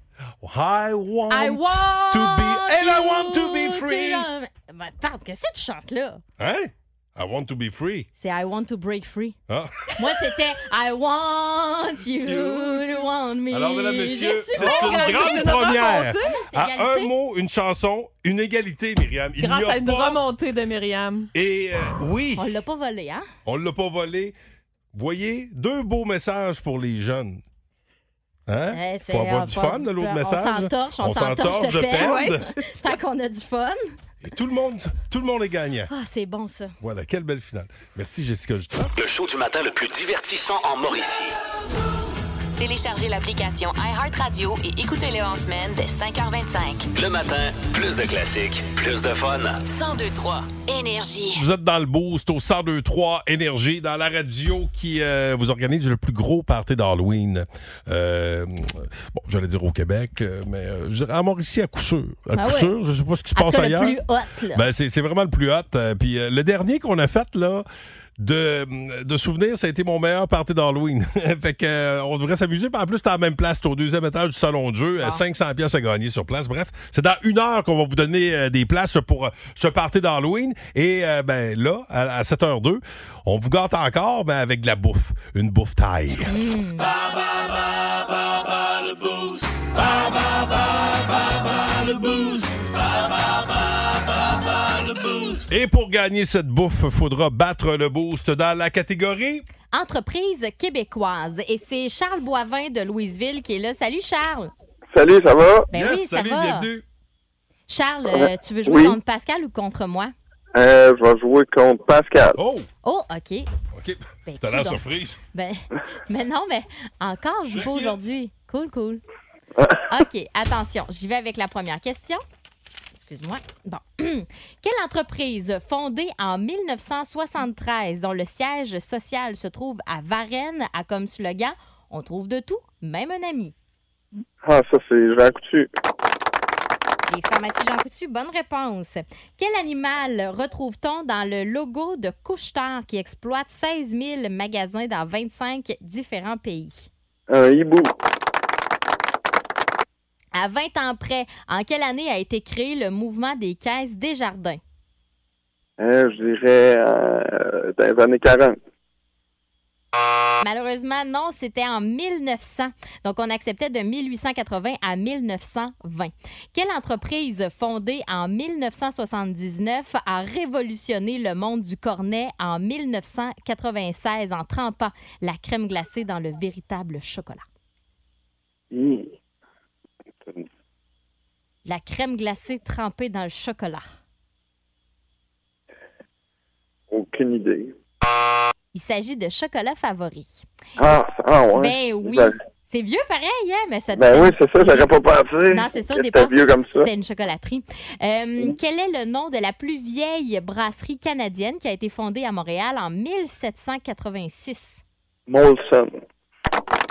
I want, I want to be. And I want to you be free. to- Ben, Pardon, qu'est-ce que tu chantes, là? Hein? I want to be free. C'est I want to break free. Ah. Moi, c'était I want you You to want me. Alors, mesdames, Je messieurs, suis c'est bon. une grande notre première. remontée. À un Égalité. mot, mot, une chanson, une égalité, Myriam. Il Grâce n'y a à une pas... remontée de Myriam. Et euh, oui, On l'a pas volé, hein? on l'a pas volé. Voyez, deux beaux messages pour les jeunes. Hein? Eh, c'est- Faut avoir on du parle fun du de l'autre fun. On message. s'entorche, on s'entorche de perdre. perdre. Tant qu'on a du fun. Et tout le monde, tout le monde est gagnant. Ah, c'est bon, ça. Voilà, quelle belle finale. Merci Jessica Jutra. Le show du matin le plus divertissant en Mauricie. Téléchargez l'application iHeartRadio et écoutez-le en semaine dès 5h25. Le matin, plus de classiques, plus de fun. 1023 Énergie. Vous êtes dans le boost au 1023 Énergie, dans la radio qui euh, vous organise le plus gros party d'Halloween. Euh, bon, j'allais dire au Québec, euh, mais euh, je dirais à Mauricie, à coup sûr. À Ah coup ouais. sûr, je sais pas ce qui se En tout passe cas, ailleurs. le plus hot, là. Ben, c'est c'est vraiment le plus hot. Euh, Puis euh, le dernier qu'on a fait, là, de, de souvenir, ça a été mon meilleur party d'Halloween. fait que, euh, on devrait s'amuser. Puis en plus, t'es à la même place, t'es au deuxième étage du salon de Ah. jeu. Euh, 500 pièces à gagner sur place. Bref, c'est dans une heure qu'on va vous donner euh, des places pour euh, ce party d'Halloween. Et euh, ben là, à, à 7h02, on vous gâte encore ben, avec de la bouffe. Une bouffe taille. Et pour gagner cette bouffe, faudra battre le boost dans la catégorie... Entreprise québécoise. Et c'est Charles Boivin de Louisville qui est là. Salut, Charles. Salut, ça va? Ben Yes, oui, ça salut, va. bienvenue. Charles, euh, tu veux jouer Oui. contre Pascal ou contre moi? Euh, je vais jouer contre Pascal. Oh, Oh, OK. OK. Ben, T'as l'air coudonc. surprise. Ben, mais non, mais encore, je joue pas Tranquille. aujourd'hui. Cool, cool. OK, attention, j'y vais avec la première question. Excuse-moi. Bon. Quelle entreprise fondée en 1973 dont le siège social se trouve à Varennes a comme slogan On trouve de tout, même un ami? Ah, ça, c'est Jean Coutu. Les pharmacies Jean Coutu, bonne réponse. Quel animal retrouve-t-on dans le logo de Couchetard qui exploite 16 000 magasins dans 25 différents pays? Un hibou. À 20 ans près, en quelle année a été créé le mouvement des caisses Desjardins? Euh, je dirais euh, dans les années 40. Malheureusement, non, c'était en 1900. Donc, on acceptait de 1880 à 1920. Quelle entreprise fondée en 1979 a révolutionné le monde du cornet en 1996 en trempant la crème glacée dans le véritable chocolat? Hi. La crème glacée trempée dans le chocolat. Aucune idée. Il s'agit de chocolat favori. Ah, ça, ah ouais. Ben oui, Ben, C'est vieux pareil, hein, mais ça Ben oui, c'est ça, j'aurais pas pensé. Non, c'est ça, que C'était au départ, vieux comme ça. Mm. c'était une chocolaterie. Euh, Quel est le nom de la plus vieille brasserie canadienne qui a été fondée à Montréal en 1786? Molson.